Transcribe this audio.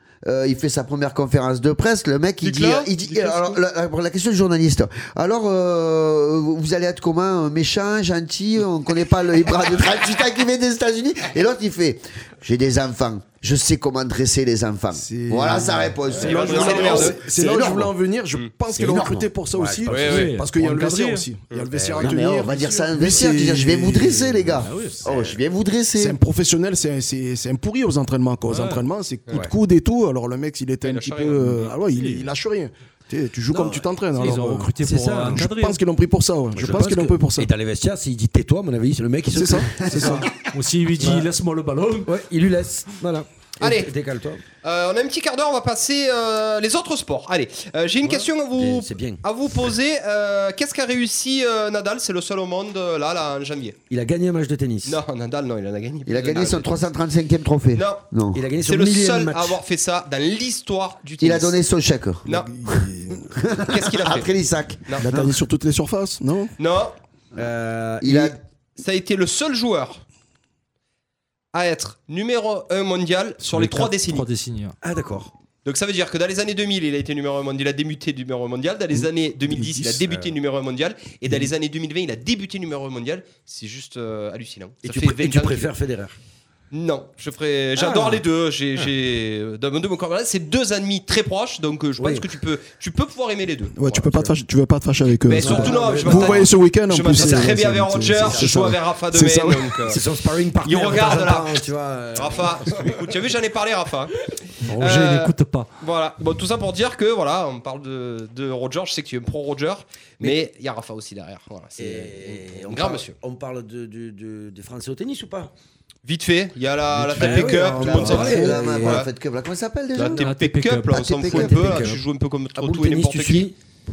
Euh, il fait sa première conférence de presse. Le mec, il Déclats dit, il dit Déclats, alors, la, la- la question du journaliste. Alors, euh, vous allez être comment euh, Méchant, gentil On connaît pas le bras de 38 ans qui vient des États-Unis. Et l'autre, il fait J'ai des enfants. Je sais comment dresser les enfants. C'est- Voilà sa réponse. là où je voulais en venir. C'est- C'est là où je voulais en venir. Je pense qu'ils l'ont Mmh. énorme. recruté pour ça aussi. Ouais, ouais. Parce qu'il y a Pour le vestiaire encadrer. aussi. Il y a le vestiaire à hein. Non, mais oh, tenir. on va dire ça à un Mais vestiaire. c'est- Ah tu dis, Je vais vous dresser, les gars. oui, oh, je vais vous C'est dresser. un professionnel, c'est un, c'est- c'est un pourri aux entraînements. Quoi. Aux entraînements, c'est coup de coude et tout. Alors le mec, il était Il un lâche petit peu. rien. euh, Alors il, il lâche rien. Tu, sais, tu joues comme tu t'entraînes. Ils alors, ont euh, recruté c'est pour ça. Je encadrer. pense qu'ils l'ont pris pour ça. ouais. Je, pense qu'ils l'ont pris pour ça. Et dans les vestiaires, s'il dit tais-toi, à mon avis, c'est le mec qui se C'est ça. C'est ça. Aussi, il lui dit laisse-moi le ballon. Ouais, il lui laisse. Voilà. Et Allez. d- Décale-toi. Euh, On a un petit quart d'heure, on va passer euh, les autres sports. Allez, euh, j'ai une question à vous, c'est bien. à vous poser. Euh, Qu'est-ce qu'a réussi euh, Nadal C'est le seul au monde euh, là, là, en janvier. Il a gagné un match de tennis. Non, Nadal, non, il en a gagné. Il a plus de gagné son Nadal. 335e trophée. Non. Non. Il a gagné son C'est le millième seul match. à avoir fait ça dans l'histoire du Il tennis. a donné son chèque. Non. Qu'est-ce qu'il a Après fait l'Isaac. Non. Il a gagné sur toutes les surfaces, non Non, Euh, Il a Ah, ça a été le seul joueur à être numéro 1 mondial sur les trois décennies. Trois décennies. hein. Ah d'accord. Donc ça veut dire que dans les années 2000, il a été numéro 1 mondial, il a débuté numéro 1 mondial. Dans les années 2010, il a euh, débuté numéro 1 mondial. Et dans les années 2020, il a débuté numéro 1 mondial. C'est juste euh, hallucinant. Et Ça tu, fait pré- et 20 tu ans qu'il- préfères Federer Non, je ferai. J'adore Ah. les deux. J'ai, j'ai euh, dans mon deux mon corps, là, c'est deux ennemis très proches, donc euh, je pense Oui. que tu peux, tu peux pouvoir aimer les deux. Ouais, tu peux pas te fâcher- tu veux pas te fâcher avec euh, eux. Mais surtout non, je Vous m'entends- voyez ce week-end en Je plus. m'entends c'est- très bien avec c'est- Roger. c'est- Je c'est joue ça. avec Rafa C'est demain. ça, ouais. donc, euh, C'est son sparring partner. Il regarde, de temps en là. temps, Tu vois. euh, Rafa, si tu m'écoutes. tu as vu, j'en ai parlé, Rafa. Roger Euh, n'écoute pas. Voilà. Bon, tout ça pour dire que voilà, on parle de, de Roger. Je sais que tu es pro Roger, mais il y a Rafa aussi derrière. Voilà, c'est Et un on grand parle- monsieur. On parle de, de- de- des Français au tennis ou pas Vite fait, il y a la, la fait. TP Eh oui, Cup, tout on le va monde s'en en fout. parler, Là, et ma- voilà. la fête club, là, comment ça s'appelle déjà La TP Cup, là, on s'en TP fout un Cup. peu, là, Cup. tu joues un peu comme Ah, trop boule tout et tennis, n'importe tu qui. suis